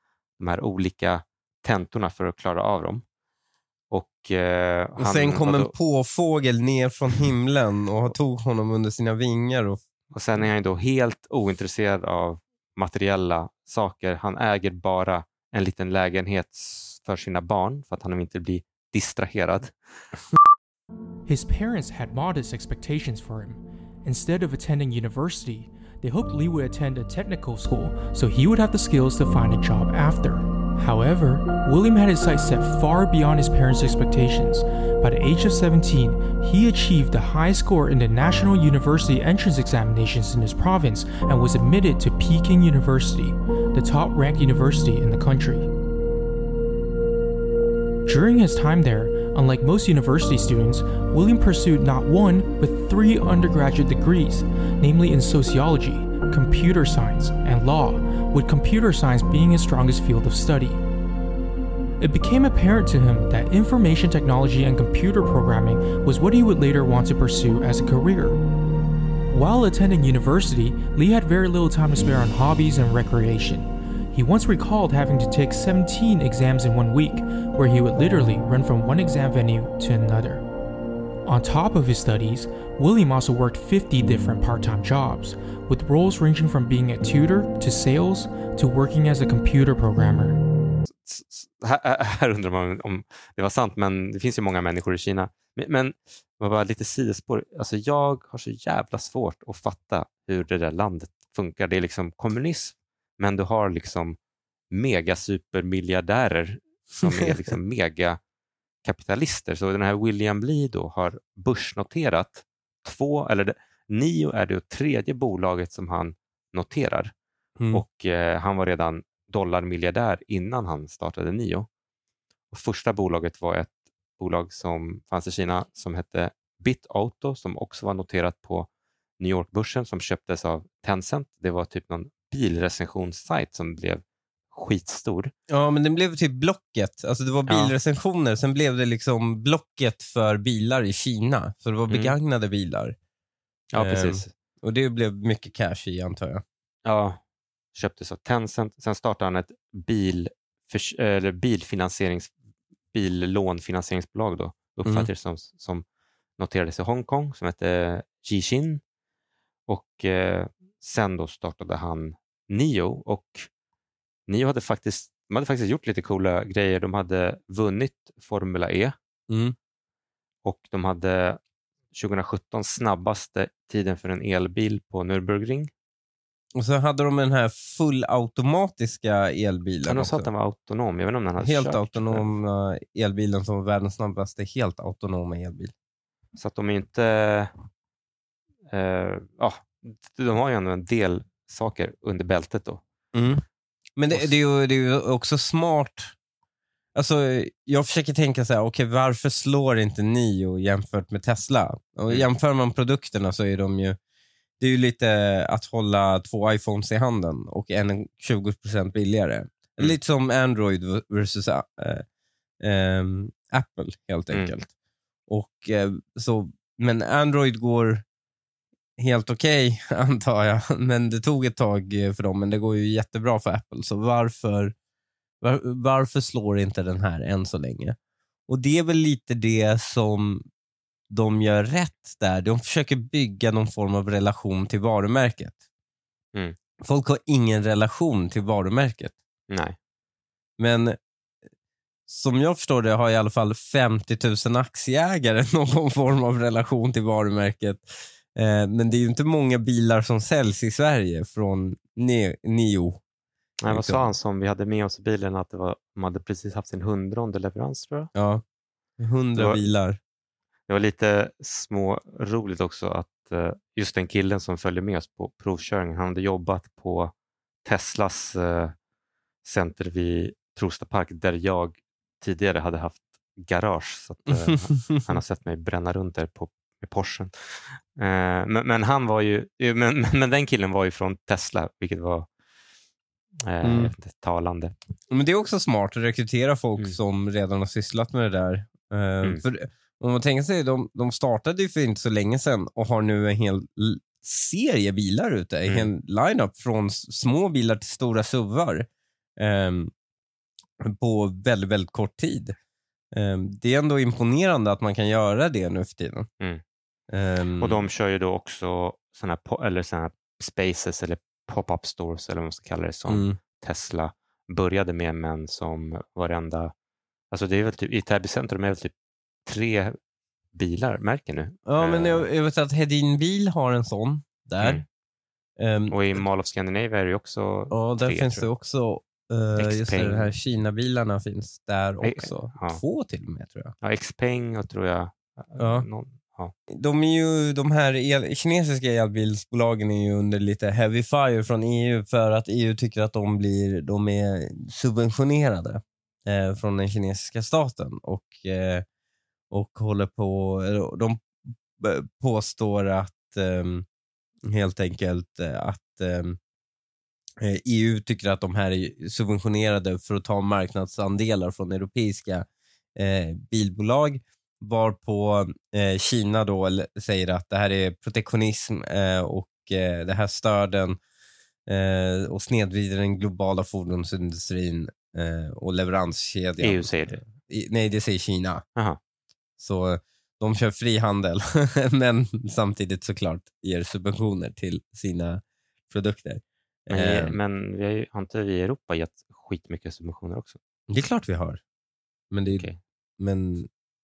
de här olika tentorna för att klara av dem. Och, eh, Och sen kom en då- påfågel ner från himlen och tog honom under sina vingar. Och, Och sen är han då helt ointresserad av materiella saker. Han äger bara en liten lägenhet för sina barn för att han inte blir distraherad. His parents had modest expectations for him. Instead of attending university, they hoped Lee would attend a technical school so he would have the skills to find a job after. However, William had his sights set far beyond his parents' expectations. By the age of 17, he achieved the highest score in the national university entrance examinations in his province and was admitted to Peking University, the top ranked university in the country. During his time there, unlike most university students, William pursued not one, but three undergraduate degrees, namely in sociology, computer science, and law, with computer science being his strongest field of study. It became apparent to him that information technology and computer programming was what he would later want to pursue as a career. While attending university, Lee had very little time to spare on hobbies and recreation. He once recalled having to take 17 exams in one week, where he would literally run from one exam venue to another. On top of his studies, William also worked 50 different part time jobs, with roles ranging from being a tutor to sales to working as a computer programmer. Här, här undrar man om det var sant, men det finns ju många människor i Kina. Men, men bara lite sidospår. Alltså jag har så jävla svårt att fatta hur det där landet funkar. Det är liksom kommunism, men du har liksom megasupermiljardärer som är liksom megakapitalister. Så den här William Lee då har börsnoterat två, eller Nio är det tredje bolaget som han noterar Mm. och eh, han var redan dollarmiljardär innan han startade Nio. Och första bolaget var ett bolag som fanns i Kina som hette BitAuto som också var noterat på New York-börsen som köptes av Tencent. Det var typ någon bilrecensionssajt som blev skitstor. Ja, men den blev typ Blocket. Alltså det var Ja. bilrecensioner, sen blev det liksom Blocket för bilar i Kina. Så det var Mm. begagnade bilar. Ja, Ehm. precis. Och det blev mycket cash i antar jag. Ja, köptes av Tencent. Sen startade han ett bil, eller bilfinansierings, billånfinansieringsbolag då, uppfattades som, som noterades i Hongkong som hette Jixin. Och eh, sen då startade han Nio och Nio hade faktiskt, de hade faktiskt gjort lite coola grejer. De hade vunnit Formula E Mm. och de hade 2017 snabbaste tiden för en elbil på Nürburgring. Och så hade de den här fullautomatiska Ja, elbilen de sa att den var autonom. Jag vet inte om den hade Helt kört. autonoma elbilen som var världens snabbaste helt autonoma elbil. Så att de är inte... Eh, ja, de har ju ändå en del saker under bältet då. Men det, det, är ju, det är ju också smart. Alltså, jag försöker tänka så här, okej varför slår inte Nio jämfört med Tesla? Och Mm. jämför man produkterna så är de ju, det är ju lite att hålla två iPhones i handen och en är 20% billigare. Mm. Lite som Android versus äh, ehm, Apple helt Mm. enkelt. Och, eh, så, men Android går helt okej antar jag. Men det tog ett tag eh, för dem, men det går ju jättebra för Apple. Så varför, var, varför slår inte den här än så länge? Och det är väl lite det som de gör rätt där. De försöker bygga någon form av relation till varumärket. Mm. Folk har ingen relation till varumärket. Nej. Men eh, som jag förstår det har i alla fall 50 000 aktieägare någon form av relation till varumärket. Eh, men det är ju inte många bilar som säljs i Sverige från Ne- Nio. Nej, vad sa han som vi hade med oss i bilen? Att det var, de hade precis haft sin hundronde leverans tror jag. Ja. 100 Det var- bilar. Det var lite små roligt också att eh, just den killen som följde med oss på provkörningen, han hade jobbat på Teslas eh, center vid Trosta Park där jag tidigare hade haft garage. Så att, han har sett mig bränna runt där på med Porschen. Eh, men, men han var ju, men, men den killen var ju från Tesla, vilket var eh, Mm. talande. Men det är också smart att rekrytera folk Mm. som redan har sysslat med det där. Eh, Mm. För om man tänker sig, de, de startade ju för inte så länge sedan och har nu en hel serie bilar ute. En Mm. hel line-up från små bilar till stora SUVar ehm, på väldigt, väldigt kort tid. Ehm, det är ändå imponerande att man kan göra det nu för tiden. Mm. Ehm, Och de kör ju då också såna här, eller såna här spaces eller pop-up stores eller vad man ska kalla det som mm. Tesla började med men som varenda, alltså det är väl typ, i Täby centrum är det typ tre bilar, märker nu. Ja, men Eh, jag, jag vet att Hedin Bil har en sån där. Mm. Ehm, Och i Mall of Scandinavia är det ju också Ja, där tre, finns det jag. också. Uh, just det, här Kina-bilarna finns där Eh, också. ja. Två till och med tror jag. Ja, Xpeng och tror jag. Ja. Någon, ja. De, är ju, de här el, kinesiska elbilsbolagen är ju under lite heavy fire från EU för att EU tycker att de, blir, de är subventionerade eh, från den kinesiska staten och, eh, och håller på, de påstår att eh, helt enkelt att eh, EU tycker att de här är subventionerade för att ta marknadsandelar från europeiska eh, bilbolag varpå eh, Kina då säger att det här är protektionism eh, och eh, det här stör den eh, och snedvrider den globala fordonsindustrin eh, och leveranskedjan. EU säger det. I, nej, det säger Kina. Aha. Så de kör frihandel, men samtidigt såklart ger subventioner till sina produkter. Men, Eh, men vi har, ju, har inte vi i Europa gett skitmycket subventioner också? det är klart vi har. Men det är, Okej. men